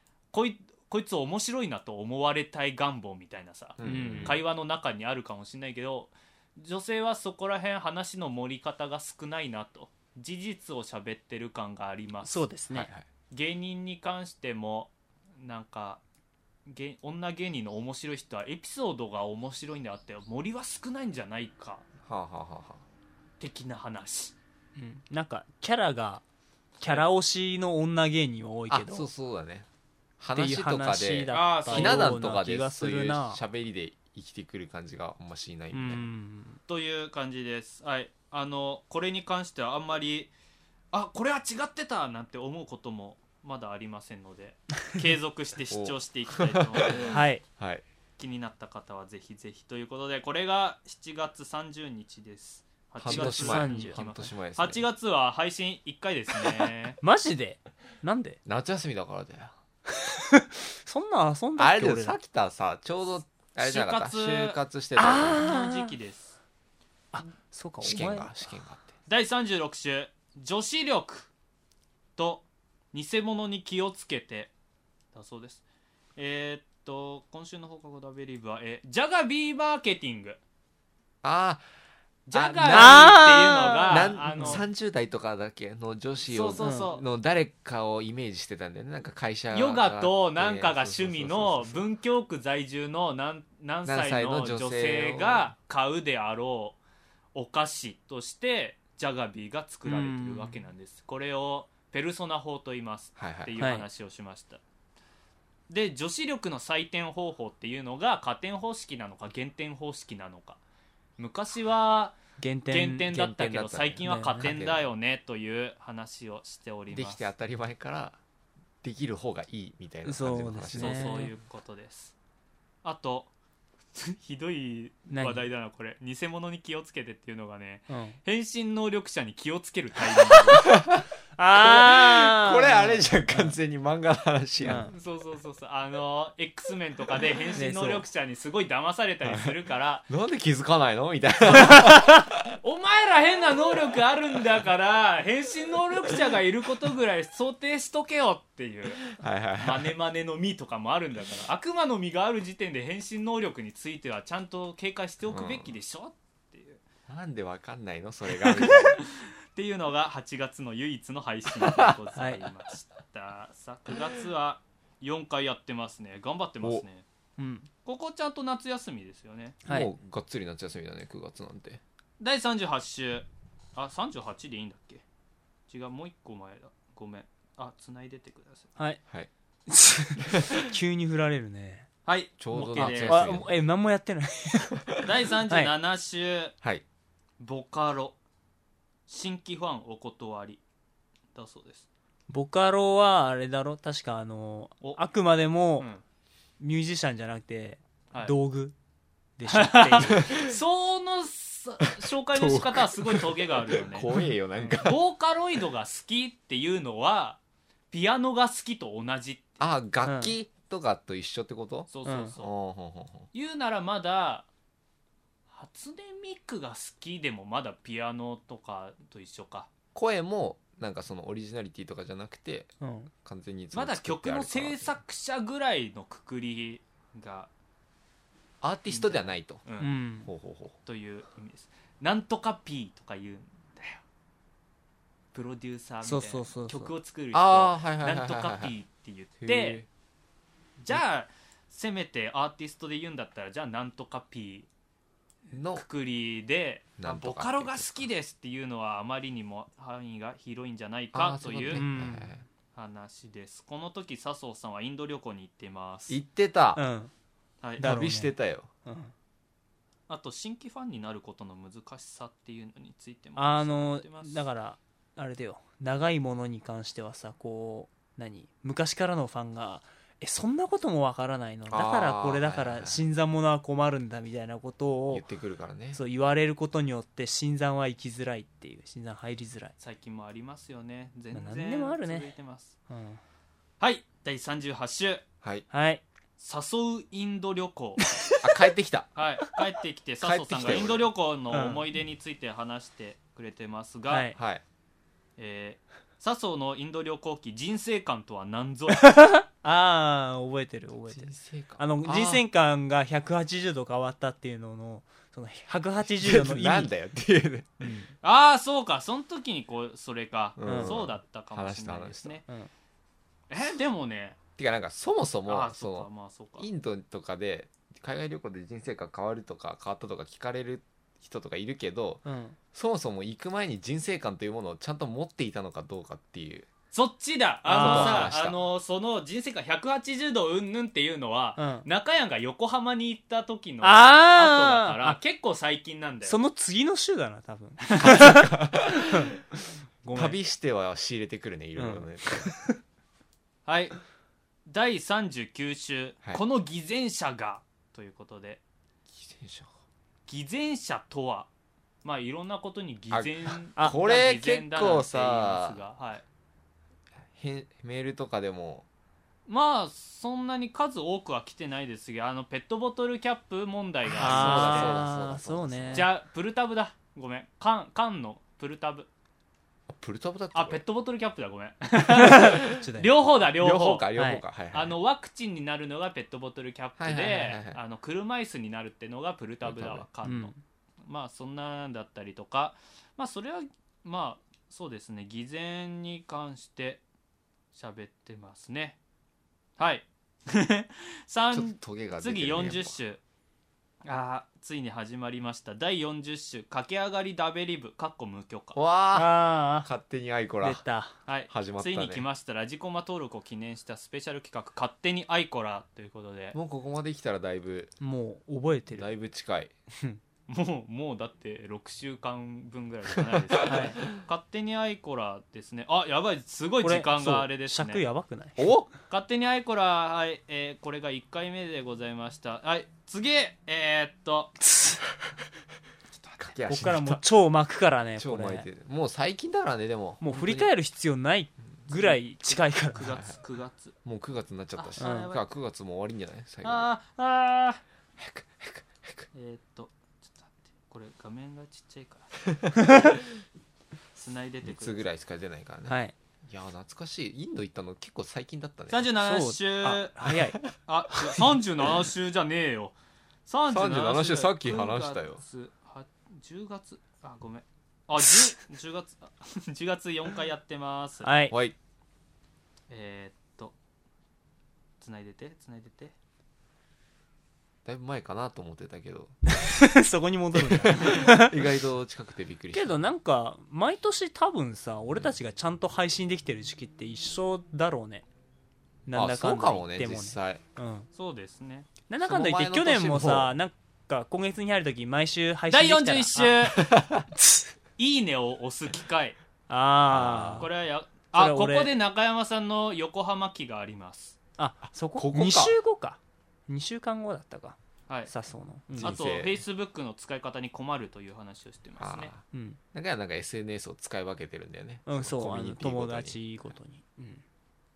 こいこいつ面白いなと思われたい願望みたいなさ、うん会話の中にあるかもしれないけど女性はそこら辺話の盛り方が少ないなと事実を喋ってる感がありますそうですね、はいはい芸人に関してもなんか芸女芸人の面白い人はエピソードが面白いんであって森は少ないんじゃないかはあはあはあはあ的な話うんなんかキャラがキャラ推しの女芸人は多いけあどそうそうだねって話いうとか話でだっあたーひよなう壇となか気でがすそういるうな喋りで生きてくる感じがあんましないみうたいな、んという感じですはいあのこれに関してはあんまりあこれは違ってたなんて思うこともまだありませんの で継続して視聴していきたいと思いますはいはい気になった方はぜひぜひということでこれが7月30日です半8年月前30日半年前です、ね、 8月は配信1回です ねマジでなんで夏休みだからだよそんな遊んだあっれけで俺さらきたさちょうどあれじゃなかった就活就活してたよねあーこの時期ですそうか試お験前が試験があって第36週「女子力」と「偽物に気をつけて」だそうですえーっと今週の放課後ダベリブは、えージャガビーマーケティングあジャガビーっていうのあがなんあの30代とかだっけの女子そうをそうそう、の誰かをイメージしてたんだよねなんか会社がヨガとなんかが趣味のそうそうそうそう文京区在住の何何何歳歳のの女女性性が買うであろうお菓子としてジャガビーが作られてるわけなんですこれをペルソナ法と言いますはいはっていいう話をしました、で女子力の採点方法っていうのが加点方式なのか減点方式なのか昔は減減点点だったけど減点だったね最近は加点だよねという話をしておりますできて当たり前からできる方がいいみたいな感じの話そうねそういうことですあと ひどい何話題だなこれ偽物に気をつけてっていうのがねうん変身能力者に気をつけるタイ あーこれあれじゃん完全に漫画の話やん、うんミングそうそうそうそうあの X メンとかで変身能力者にすごい騙されたりするからなんで気づかないのみ たいなお前ら変な能力あるんだから変身能力者がいることぐらい想定しとけよっていうはいはいはいマネマネの実とかもあるんだから悪魔の実がある時点で変身能力についてはちゃんと警戒しておくべきでしょ、っていうなんでわかんないのそれがみたい っていうのが8月の唯一の配信でございました、さあ9月は4回やってますね頑張ってますねうんここちゃんと夏休みですよねなはいもうがっつり夏休みだね9月なんて第38週あ38でいいんだっけ違うもう1個前だごめんあ繋いでてくださいはいはい 急に振られるねはいちょうどボケで夏休みあえ何もやってない第37週、はいボカロ新規ファンお断りだそうです、ボカロはあれだろ確かあのおあくまでうもんミュージシャンじゃなくてはい道具でしょっていうそのさ紹介の仕方はすごいトゲがあるよね怖えよなんかボーカロイドが好きっていうのはピアノが好きと同じあ楽器とかと一緒ってこと、そうそうそう、ほうほうほうほう言うならまだ初音ミクが好きでもまだピアノとかと一緒か声もなんかそのオリジナリティとかじゃなくてうん完全にいつもまだ作っ曲てあるのから制作者ぐらいのくくりが、アーティストではないと、うんうんほうほうほうという意味ですなんとか P とか言うんだよプロデューサーみたいなそうそうそうそう曲を作る人ああはいはいはいなんはいとはかい P って言ってへえじゃあせめてアーティストで言うんだったらじゃあなんとか P のくくりでまあなんボとかカロが好きですっていうのはあまりにも範囲が広いんじゃないあかーそとういいうことうねうんはいはいはい話ですこの時笹生さんはインド旅行に行ってます言ってた、うんはい、だろうね旅してたようんあと新規ファンになることの難しさっていうのについてもあの言ってますだからあれだよ長いものに関してはさこう何昔からのファンがえそんなこともわからないのだからこれだかあーはいはいらはい新参者は困るんだみたいなこと言をってくるからねそう言われることによって新参は行きづらいっていう新参入りづらい、最近もありますよね全まあ然何でもあるね続いてますうん、はい第38週はいはい誘うインド旅行あ帰ってきたはい帰ってきて笹生さん帰ってきがたよインド旅行の思い出について話してくれてますが、はいはいえー笹生のインド旅行記人生観とは何ぞやああ覚えてる覚えてる生観あの人生観が180度変わったっていうのの その180度の意味なんだよっていうねうんああそうかその時にこうそれか、うんそうだったかもしれないですね話しえでもねてかなんかそもそもああそそうかのまあそうかインドとかで海外旅行で人生観変わるとか変わったとか聞かれる人とかいるけどうんそもそも行く前に人生観というものをちゃんと持っていたのかどうかっていうそっちだあのあーさ話しあたのその人生観180度うんぬんっていうのは、うん中山が横浜に行った時の後だかあらあ結構最近なんだよその次の週だ な多分ごめん旅しては仕入れてくるねいろいろね、はい第39週、はいこの偽善者がということで自転車偽善者とはまあいろんなことに偽善あこれ偽善だなんて言いますがはい、へメールとかでもまあそんなに数多くは来てないですがあのペットボトルキャップ問題がありましあーそうだそうだそうだそうねてじゃあプルタブだごめん缶缶のプルタブあプルタブだっけあペットボトルキャップだごめんちょっとね両方だ両方両方か両方か、はいはいあのワクチンになるのがペットボトルキャップはいはいはいはいではいあの車椅子になるってのがプルタブだわう缶のん、まあそんなんだったりとかまあそれはまあそうですね偽善に関して喋ってますねはい ちょっ三とトゲが出て次るねやっぱ40週あーついに始まりました第40週駆け上がりダベリブかっこ無許可わああ勝手にアイコあラ出たはい始まったつねいに来ましたラジコマ登録を記念したスペシャル企画「勝手にアイコラ」ということでもうここまで来たらだいぶもう覚えてるだいぶ近いもう もうだって6週間分ぐらいしかないですよね、はい勝手にアイコラですねあやばいすごい時間があれですそう尺ねやばくないお勝手にアイコラはい、えーこれが1回目でございましたはい次えーっと駆けここ足からもう超巻くからね超こ巻いてれるもう最近だからねでももう振りる返る必要ない ぐらい近いから9月9月もう9月になっちゃったしああやばい9月も終わりんじゃない最後あーあー早く早く早くえーっとちょっと待ってこれ画面がちっちゃいから 繋いでて3くつるぐらいしか出ないからね、い、はいやー懐かしいインド行ったの結構最近だったね37そう週あ早い あ、37週じゃねえよ。 37週さっき話したよ9月。10月、あ、ごめん。あ、10, 10月、 あ10月4回やってます。はいはいえー、っと、つないでて、つないでて。だいぶ前かなと思ってたけど そこに戻るんだ意外と近くてびっくりしたけどなんか毎年多分さ俺たちがちゃんと配信できてる時期って一緒だろうねなんだかんだあそうかも言っねて実もね際うんそうですね。なんだかんだ言ってその去前の年も年もさなんか今月に入る時毎週配信第できたら41あ週、 いいねを押す機会。あーこれはや、それあ、ここ俺で中山さんの横浜記があります。あそこここか2週後か2週間後だったかはい。笹生の、うん人生あと、Facebook の使い方に困るという話をしてますあね。あうんだからなんか SNS を使い分けてるんだよねうん、そうコあミュのニティご友とに達ごとに、うん